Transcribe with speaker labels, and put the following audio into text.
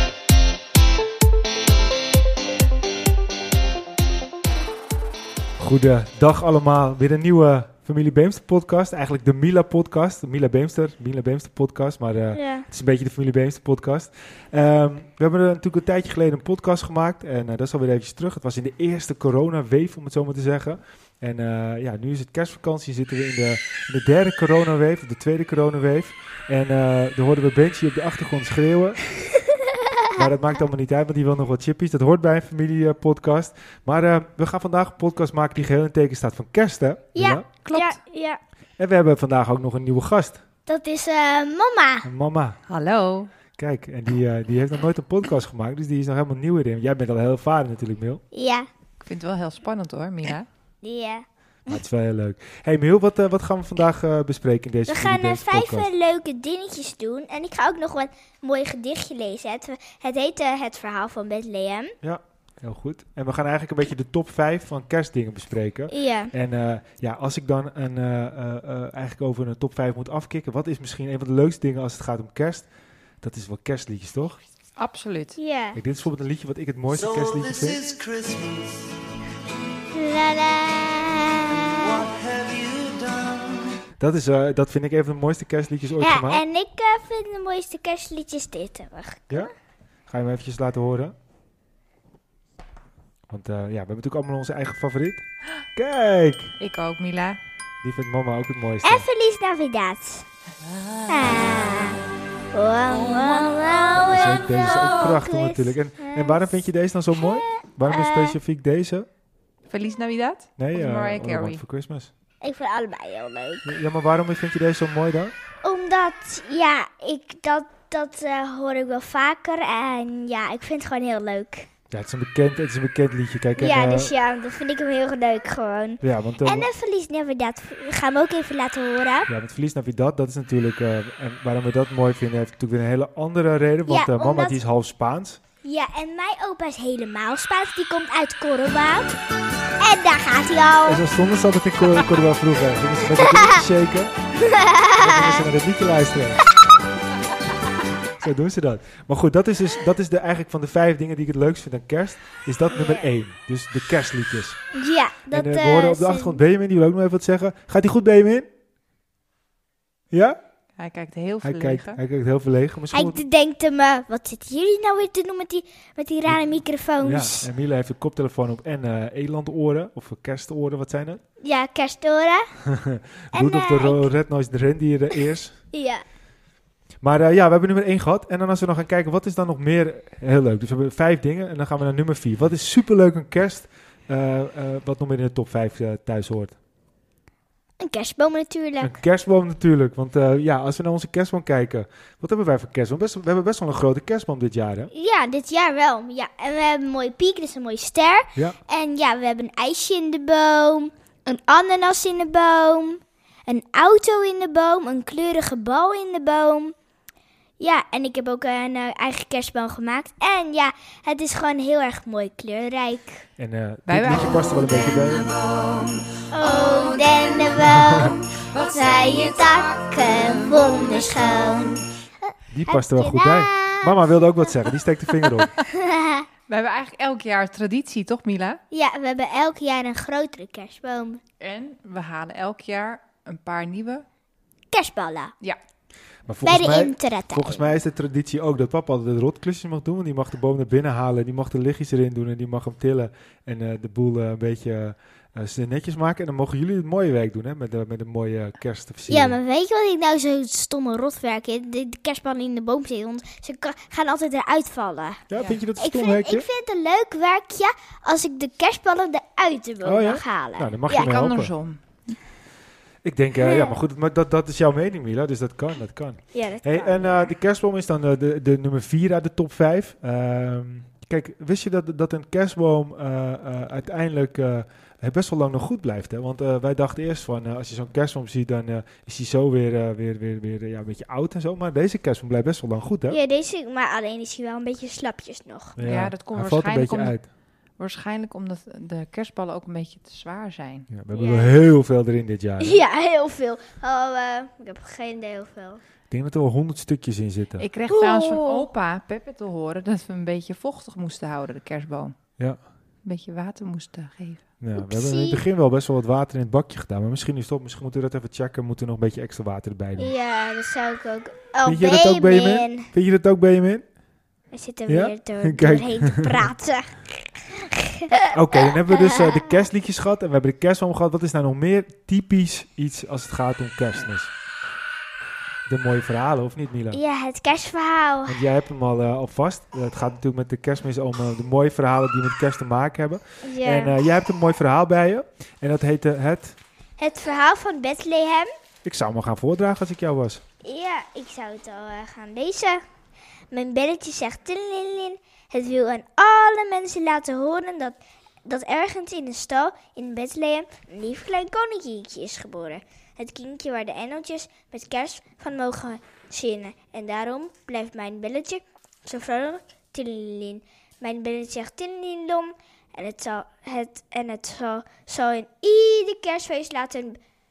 Speaker 1: Goedendag allemaal. Weer een nieuwe Familie Beemster podcast. Eigenlijk de Mila podcast. De Mila Beemster. Mila Beemster podcast. Maar eh,
Speaker 2: Ja.
Speaker 1: het is een beetje de Familie Beemster podcast. Ehm, we hebben er natuurlijk een tijdje geleden een podcast gemaakt. En eh, dat is alweer eventjes terug. Het was in de eerste coronaweef, om het zo maar te zeggen. En eh, ja, nu is het kerstvakantie. Zitten we in de, in de derde coronaweef. Of de tweede coronaweef. En eh dan hoorden we Benji op de achtergrond schreeuwen. Maar dat maakt allemaal niet uit, want die wil nog wat chippies. Dat hoort bij een familiepodcast. Maar eh, we gaan vandaag een podcast maken die geheel in het teken staat van kerst, hè? Mila?
Speaker 2: klopt. Ja, ja.
Speaker 1: En we hebben vandaag ook nog een nieuwe gast,
Speaker 2: Dat is eh, mama.
Speaker 1: een mama.
Speaker 3: Hallo.
Speaker 1: Kijk, en die, eh, die heeft nog nooit een podcast gemaakt, dus die is nog helemaal nieuw erin. Jij bent al heel ervaren natuurlijk, Mil.
Speaker 2: Ja. eh,
Speaker 3: Ik vind het wel heel spannend hoor, Mira.
Speaker 2: Ja.
Speaker 1: Maar het is wel heel leuk. hey, Mil, wat, eh, wat gaan we vandaag eh, bespreken in deze
Speaker 2: We gaan eh,
Speaker 1: Familiebeest
Speaker 2: vijf
Speaker 1: podcast?
Speaker 2: eh, leuke dingetjes doen. En ik ga ook nog wat mooi gedichtje lezen. Het, het heet eh, Het verhaal van Bethlehem.
Speaker 1: Heel goed. En we gaan eigenlijk een beetje de top vijf van kerstdingen bespreken.
Speaker 2: Ja.
Speaker 1: En eh, ja, als ik dan een, eh, eh, eh, eigenlijk over een top 5 moet afkicken, wat is misschien een van de leukste dingen als het gaat om kerst? Dat is wel kerstliedjes, toch?
Speaker 3: Absoluut.
Speaker 2: Ja.
Speaker 1: Kijk, dit is bijvoorbeeld een liedje wat ik het mooiste
Speaker 4: So
Speaker 1: kerstliedje
Speaker 4: this
Speaker 1: vind.
Speaker 4: is Christmas.
Speaker 2: La, la.
Speaker 4: What have you done?
Speaker 1: Dat, is, eh, dat vind ik een van de mooiste kerstliedjes ooit
Speaker 2: Ja,
Speaker 1: gemaakt.
Speaker 2: en ik eh, vind de mooiste kerstliedjes dit. hoor.
Speaker 1: Ja? Ga je hem eventjes laten horen? Want eh, ja, we hebben natuurlijk allemaal onze eigen favoriet. Kijk!
Speaker 3: Ik ook, Mila.
Speaker 1: Die vindt mama ook het mooiste.
Speaker 2: En Feliz Navidad. Ah. Oh, Wow, wow, wow,
Speaker 1: Dus
Speaker 2: wow,
Speaker 1: ook deze is ook
Speaker 2: wow,
Speaker 1: prachtig
Speaker 2: Chris. eh,
Speaker 1: natuurlijk. En, en waarom vind je deze dan zo mooi? Waarom is specifiek deze?
Speaker 3: Feliz Navidad.
Speaker 1: Nee,
Speaker 3: Of
Speaker 1: eh,
Speaker 3: Mariah
Speaker 1: All I Want
Speaker 3: Carey.
Speaker 1: for Christmas.
Speaker 2: Ik vind allebei heel leuk.
Speaker 1: Ja, maar waarom vind je deze zo mooi dan?
Speaker 2: Omdat, ja, ik, dat, dat eh, hoor ik wel vaker. En ja, ik vind het gewoon heel leuk.
Speaker 1: Ja, het is een bekend, het is een bekend liedje. Kijk, en,
Speaker 2: Ja,
Speaker 1: eh,
Speaker 2: dus ja, dan vind ik hem heel leuk gewoon.
Speaker 1: ja, want, eh,
Speaker 2: En uh, Feliz Navidad gaan we ook even laten horen.
Speaker 1: ja, met Verlies Navidad, dat is natuurlijk... eh, en waarom we dat mooi vinden, heeft natuurlijk weer een hele andere reden. Want
Speaker 2: Ja,
Speaker 1: eh, mama
Speaker 2: omdat-
Speaker 1: die is half Spaans.
Speaker 2: Ja, en mijn opa is helemaal Spaans. Die komt uit Córdoba. En daar gaat hij al.
Speaker 1: En zo stonden ze altijd in Cor- Córdoba vroeger. Dan gingen ze met de ding te shaken. En dan gingen ze naar dat liedje luisteren. Zo doen ze dat. Maar goed, dat is, dus, dat is de, eigenlijk van de vijf dingen die ik het leukst vind aan kerst, is dat nummer één. Dus de kerstliedjes.
Speaker 2: Ja, dat
Speaker 1: en eh,
Speaker 2: eh,
Speaker 1: we hoorden op
Speaker 2: is
Speaker 1: de
Speaker 2: een-
Speaker 1: achtergrond Benjamin, die wil ook nog even wat zeggen. Gaat die goed, Benjamin? Ja?
Speaker 3: Hij kijkt heel
Speaker 1: Hij kijkt,
Speaker 3: verlegen.
Speaker 1: hij kijkt heel verlegen. Misschien
Speaker 2: Hij
Speaker 1: moet-
Speaker 2: d- denkt me, wat zitten jullie nou weer te doen met die, met die rare microfoons?
Speaker 1: Ja,
Speaker 2: Ja,
Speaker 1: en Mila heeft een koptelefoor op en eh, elandoren, of kerstoren, wat zijn dat?
Speaker 2: kerstoren. En,
Speaker 1: Rudolf de
Speaker 2: eh,
Speaker 1: Ro- Red Nose Reindeer eh, eerst.
Speaker 2: Ja.
Speaker 1: Maar eh, ja, we hebben nummer 1 gehad. En dan als we nog gaan kijken, wat is dan nog meer heel leuk? Dus we hebben vijf dingen en dan gaan we naar nummer 4. Wat is superleuk een kerst, eh, eh, wat nog meer in de top 5 thuis hoort?
Speaker 2: Een kerstboom natuurlijk.
Speaker 1: Een kerstboom natuurlijk, want eh, ja, als we naar onze kerstboom kijken, wat hebben wij voor kerstboom? Best, we hebben best wel een grote kerstboom dit jaar, hè?
Speaker 2: Ja, dit jaar wel. Ja, en we hebben een mooie piek, dus een mooie ster.
Speaker 1: Ja.
Speaker 2: En ja, we hebben een ijsje in de boom, een ananas in de boom, een auto in de boom, een kleurige bal in de boom. Ja, en ik heb ook een eh, eigen kerstboom gemaakt. En ja, het is gewoon heel erg mooi kleurrijk.
Speaker 1: En eh
Speaker 3: Wij
Speaker 1: dit liedje
Speaker 3: waren-
Speaker 1: past er wel een beetje bij.
Speaker 2: Oh, dennenboom, wat zijn je takken wonderschoon.
Speaker 1: Die past er wel goed bij.
Speaker 2: nou-
Speaker 1: Mama wilde ook wat zeggen, die steekt de vinger op.
Speaker 3: We hebben eigenlijk elk jaar traditie, toch Mila?
Speaker 2: Ja, we hebben elk jaar een grotere kerstboom.
Speaker 3: En we halen elk jaar een paar nieuwe.
Speaker 2: Kerstballen.
Speaker 3: Ja,
Speaker 2: Bij
Speaker 1: Maar volgens
Speaker 2: de
Speaker 1: mij,
Speaker 2: internet.
Speaker 1: volgens mij is de traditie ook dat papa altijd de rotklusjes mag doen. Want die mag de boom naar binnen halen, die mag de lichtjes erin doen en die mag hem tillen. En eh, de boel eh, een beetje eh, ze netjes maken. En dan mogen jullie het mooie werk doen, hè? Met, de- met een mooie
Speaker 2: Ja,
Speaker 1: kerstversiering.
Speaker 2: maar weet je wat ik nou zo stomme rotwerk in? De, de kerstballen in de boom zitten, want ze ka- gaan altijd eruit vallen.
Speaker 1: Ja,
Speaker 3: Ja.
Speaker 1: vind je dat
Speaker 2: Ik
Speaker 1: stom
Speaker 2: vind, ik
Speaker 1: werkje?
Speaker 2: vind het een leuk werkje als ik de kerstballen eruit de boom
Speaker 1: Oh ja?
Speaker 2: mag halen.
Speaker 1: Nou, dan mag je
Speaker 2: ja,
Speaker 1: mee
Speaker 3: ik
Speaker 1: helpen.
Speaker 3: andersom.
Speaker 1: Ik denk, eh, ja, maar goed, maar dat, dat is jouw mening, Mila. Dus dat kan, dat kan.
Speaker 2: ja, dat
Speaker 1: Hey,
Speaker 2: kan.
Speaker 1: en eh, de kerstboom is dan eh, de, de nummer 4 uit de top 5. kijk, wist je dat, dat een kerstboom eh, eh, uiteindelijk eh, best wel lang nog goed blijft? Hè? Want eh, wij dachten eerst van, eh, als je zo'n kerstboom ziet, dan eh, is hij zo weer, eh, weer, weer, weer eh, ja, een beetje oud en zo. Maar deze kerstboom blijft best wel lang goed, hè?
Speaker 2: ja, deze, maar alleen is hij wel een beetje slapjes nog.
Speaker 3: Ja, dat komt
Speaker 1: hij
Speaker 3: waarschijnlijk
Speaker 1: valt een beetje uit.
Speaker 3: Waarschijnlijk omdat de kerstballen ook een beetje te zwaar zijn.
Speaker 1: Ja, we hebben
Speaker 2: Ja.
Speaker 1: wel heel veel erin dit jaar.
Speaker 2: Ja, heel veel. Oh, eh, ik heb geen idee hoeveel.
Speaker 1: Ik denk dat er wel honderd stukjes in zitten.
Speaker 3: Ik kreeg trouwens van
Speaker 2: Oeh.
Speaker 3: opa Peppe te horen dat we een beetje vochtig moesten houden, de kerstboom.
Speaker 1: Ja.
Speaker 3: Een beetje water moesten geven.
Speaker 1: Ja, we hebben in het
Speaker 2: Oepsie.
Speaker 1: begin wel best wel wat water in het bakje gedaan. Maar misschien is het op. Misschien moeten we dat even checken. Moeten we nog een beetje extra water erbij doen.
Speaker 2: Ja, dat zou ik ook. Oh,
Speaker 1: Vind je dat ook, Benjamin?
Speaker 2: Benjamin.
Speaker 1: Vind je dat ook, Benjamin?
Speaker 2: We zitten
Speaker 1: Ja?
Speaker 2: weer door,
Speaker 1: Kijk.
Speaker 2: doorheen te praten.
Speaker 1: Oké, dan hebben we dus eh, de kerstliedjes gehad. En we hebben de kerstboom gehad. Wat is nou nog meer typisch iets als het gaat om kerstmis? De mooie verhalen, of niet, Mila?
Speaker 2: Ja, het kerstverhaal.
Speaker 1: Want jij hebt hem al, eh, al vast. Eh, het gaat natuurlijk met de kerstmis om eh, de mooie verhalen die met kerst te maken hebben.
Speaker 2: Ja.
Speaker 1: En eh, jij hebt een mooi verhaal bij je. En dat heette het...
Speaker 2: Het verhaal van Bethlehem.
Speaker 1: Ik zou hem al gaan voordragen als ik jou was.
Speaker 2: Ja, ik zou het al eh, gaan lezen. Mijn belletje zegt tindelin. Het wil aan alle mensen laten horen dat, dat ergens in een stal in Bethlehem een lief klein koninkje is geboren. Het kindje waar de engeltjes met kerst van mogen zingen. En daarom blijft mijn belletje zo vrolijk tindelin. Mijn belletje zegt tindelin en het zal, het, en het zal, zal in ieder kerstfeest laten,